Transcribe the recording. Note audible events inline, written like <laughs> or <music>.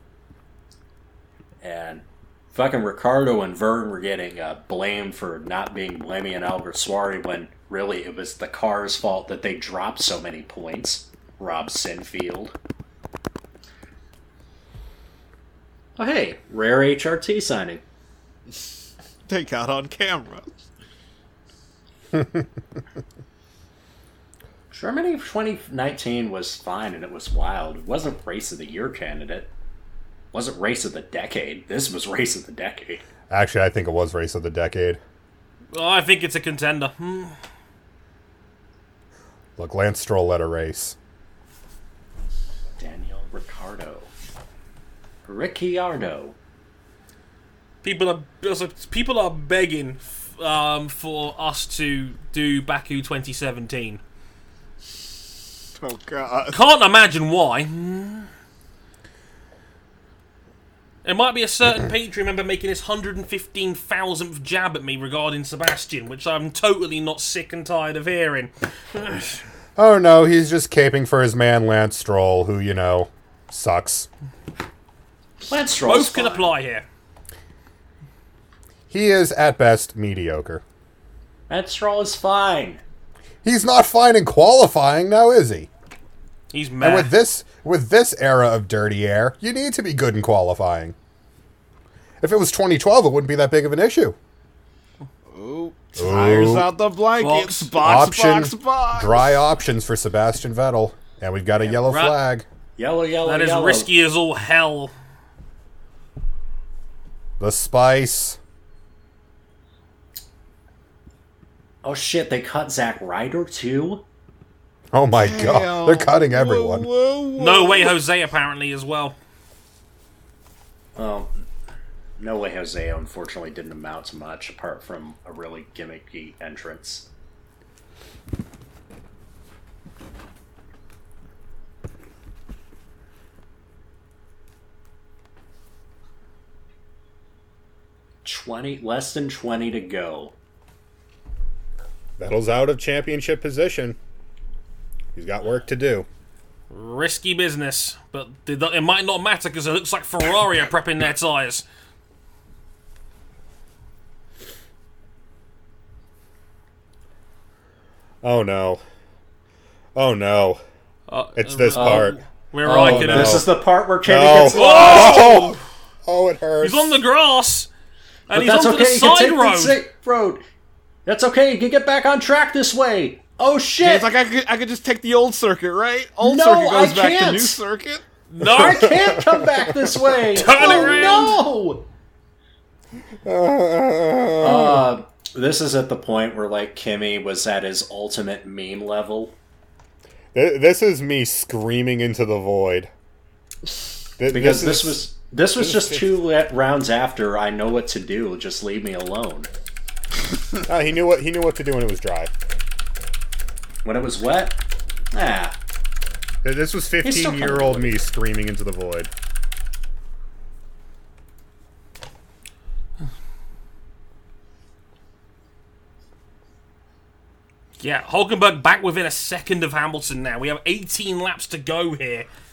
And fucking Ricardo and Vern were getting uh, blamed for not being Blamey and Albert Suari when really it was the car's fault that they dropped so many points. Rob Sinfield. Oh, hey, rare HRT signing. Take out on camera. Germany of 2019 was fine and it was wild. It wasn't race of the year candidate. Wasn't race of the decade. This was race of the decade. Actually, I think it was race of the decade. Oh, I think it's a contender. Hmm. Look, Lance Stroll led a race. Daniel Ricardo. Ricciardo. People are also- people are begging f- um, for us to do Baku 2017. Oh God. Can't imagine why. Hmm. It might be a certain Patreon member making his 115,000th jab at me regarding Sebastian, which I'm totally not sick and tired of hearing. Oh no, he's just caping for his man Lance Stroll, who, you know, sucks. Lance Stroll's Both can fine. apply here. He is, at best, mediocre. Lance Stroll is fine. He's not fine in qualifying now, is he? He's And mad. with this with this era of dirty air, you need to be good in qualifying. If it was 2012, it wouldn't be that big of an issue. Tires out the blankets. Box, Option box, box. dry options for Sebastian Vettel, and we've got a yellow Right. flag. Yellow, yellow, that is yellow. risky as all hell. The spice. Oh shit, they cut Zack Ryder too? Oh my Damn. god, they're cutting Whoa, everyone. whoa, whoa. No way, Jose apparently as well. Well, Um, No Way Jose unfortunately didn't amount to much apart from a really gimmicky entrance. Twenty less than twenty to go. Vettel's out of championship position. He's got work to do. Risky business, but th- th- it might not matter because it looks like Ferrari are prepping their tyres. Oh no. Oh no. Uh, it's this part. Where are Oh, I could Oh, This is the part where Kenny No. gets Oh! Oh, it hurts. He's on the grass, and he's That's onto okay. the You can side take road. the side road. That's okay. You can get back on track this way. Oh shit! It's like I could, I could just take the old circuit, right? Old No, circuit goes I back to can't. new circuit. no, I can't come back this way. <laughs> Turn oh, around. No. Uh, this is at the point where like Kimmy was at his ultimate meme level. Th- This is me screaming into the void. Th- Because is- this, was this was just two la- rounds after I know what to do. Just leave me alone. Ah, he knew what he knew what to do when it was dry. When it was Ah. wet, nah. Th- This was still fifteen year old me screaming into the void. Yeah, Hulkenberg back within a second of Hamilton now. We have 18 laps to go here.